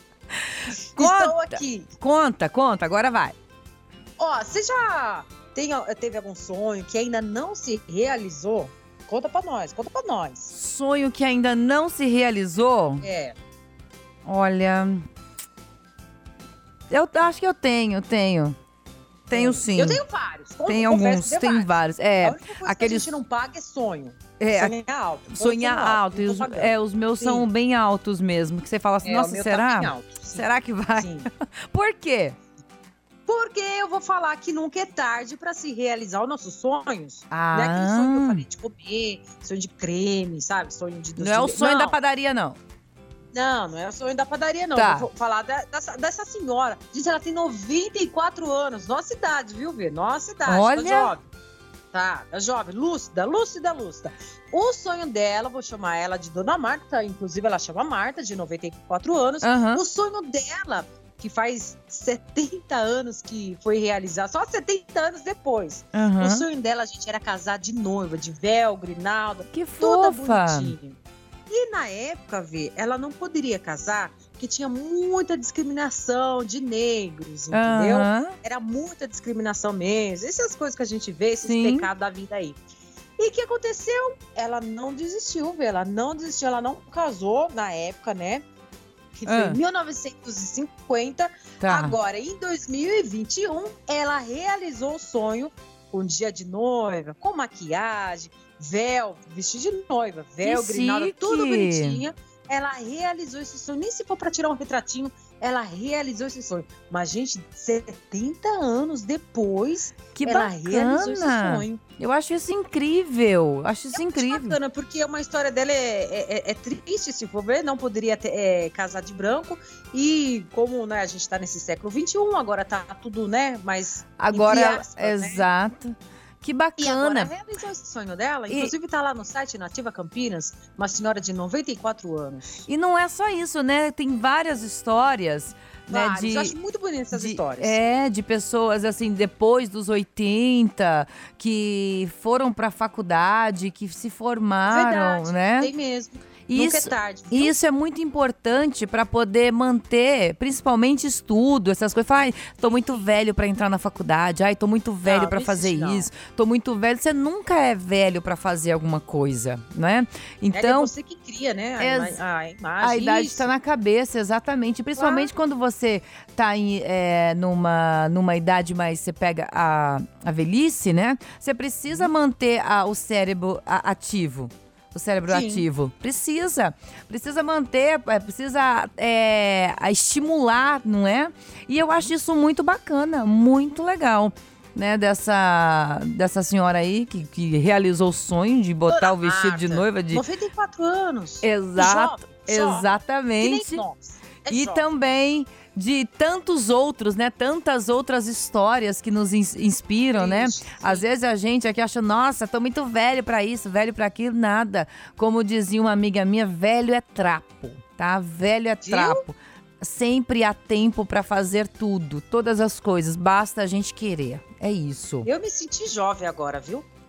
Estou conta, Então, aqui. conta, conta, agora vai. Ó, você já tem, teve algum sonho que ainda não se realizou? Conta pra nós, conta pra nós. Sonho que ainda não se realizou? É. Olha. Eu acho que eu tenho, tenho. Tenho sim. Eu tenho vários. con- Tem confesso alguns, que eu tenho tem vários. É, A única coisa que a aqueles- gente não paga é sonho. é, sonhar alto. Vou sonhar alto. não e tô os, pagando. é, os meus são Sim. bem altos mesmo. Que você fala assim, É, o nossa, meu tá será? bem alto, sim, será que vai? sim. Por quê? Porque eu vou falar que nunca é tarde pra se realizar os nossos sonhos. Não é aquele Ah, sonho que eu falei de comer, sonho de creme, sabe? Sonho de doce não é o de leite. sonho da Não, padaria, não. Não, não é o sonho da padaria, não. Tá. Vou falar da- dessa, dessa senhora. Gente, ela tem 94 anos. Nossa idade, viu, Vê? Nossa idade. Olha. Tá jovem. Tá, tá jovem. Lúcida, lúcida, lúcida. O sonho dela, vou chamar ela de Dona Marta. Inclusive, ela chama Marta, de 94 anos. Aham. O sonho dela, que faz 70 anos que foi realizar, só 70 anos depois. aham. O sonho dela, gente, era casar de noiva, de véu, grinalda, Que toda fofa. bonitinha. E na época, Vê, ela não poderia casar porque tinha muita discriminação de negros, entendeu? Aham. Era muita discriminação mesmo. Essas coisas que a gente vê, esses Sim. pecados da vida aí. E o que aconteceu? Ela não desistiu, velho. Ela não desistiu, ela não casou na época, né? Que foi Ah. em 1950. Tá. Agora, em 2021, ela realizou o sonho com um dia de noiva, com maquiagem, véu, vestido de noiva, véu, Que grinalda, tudo chique! bonitinha. Ela realizou esse sonho. Nem se for pra tirar um retratinho, ela realizou esse sonho. Mas, gente, 70 anos depois, que ela realizou esse bacana. sonho. Eu acho isso incrível. Acho isso Que incrível. bacana, porque uma história dela é, é- é- é triste, se for ver, não poderia ter, é, casar de branco. E como né, a gente tá nesse século XXI, agora tá tudo, né? Mas. Agora, aspas, né? exato. Que E agora bacana. realizou esse sonho dela. E- Inclusive, tá lá no site Nativa Campinas, uma senhora de 94 anos. E não é só isso, né? Tem várias histórias, né? Vários. De, Eu acho muito bonita essas de- histórias. É, de pessoas assim, depois dos 80, que foram pra faculdade, que se formaram, É Verdade, né? Tem mesmo. E Nunca é isso, tarde. viu? e isso é muito importante pra poder manter, principalmente estudo, essas coisas. Falar, ai, tô muito velho pra entrar na faculdade, ai, tô muito velho Não, pra não fazer existe, não. isso, tô muito velho. Você nunca é velho pra fazer alguma coisa, né? é Então, você que cria, né? A, Ex- ima- a imagem. a idade isso. está na cabeça, exatamente. Principalmente quando você tá em, é, numa, numa idade mais. Você pega a, a velhice, né? Você precisa Uhum. manter a- o cérebro a- ativo. O cérebro Sim. ativo. Precisa. Precisa manter, é, precisa é, a estimular, não é? E eu acho isso muito bacana, muito legal. Né, dessa, dessa senhora aí que, que realizou o sonho de botar o vestido de Marta. noiva de. 94 anos. Exato. Exato. Que nem Exatamente. nós. É e jovem. também de tantos outros, né? Tantas outras histórias que nos ins- inspiram, né? Isso, Às vezes a gente aqui acha, nossa, tô muito velho pra isso, velho pra aquilo, nada. Como dizia uma amiga minha, velho é trapo, tá? Velho é Viu? trapo. Sempre há tempo pra fazer tudo, todas as coisas, basta a gente querer. É isso. Eu me senti jovem agora, viu?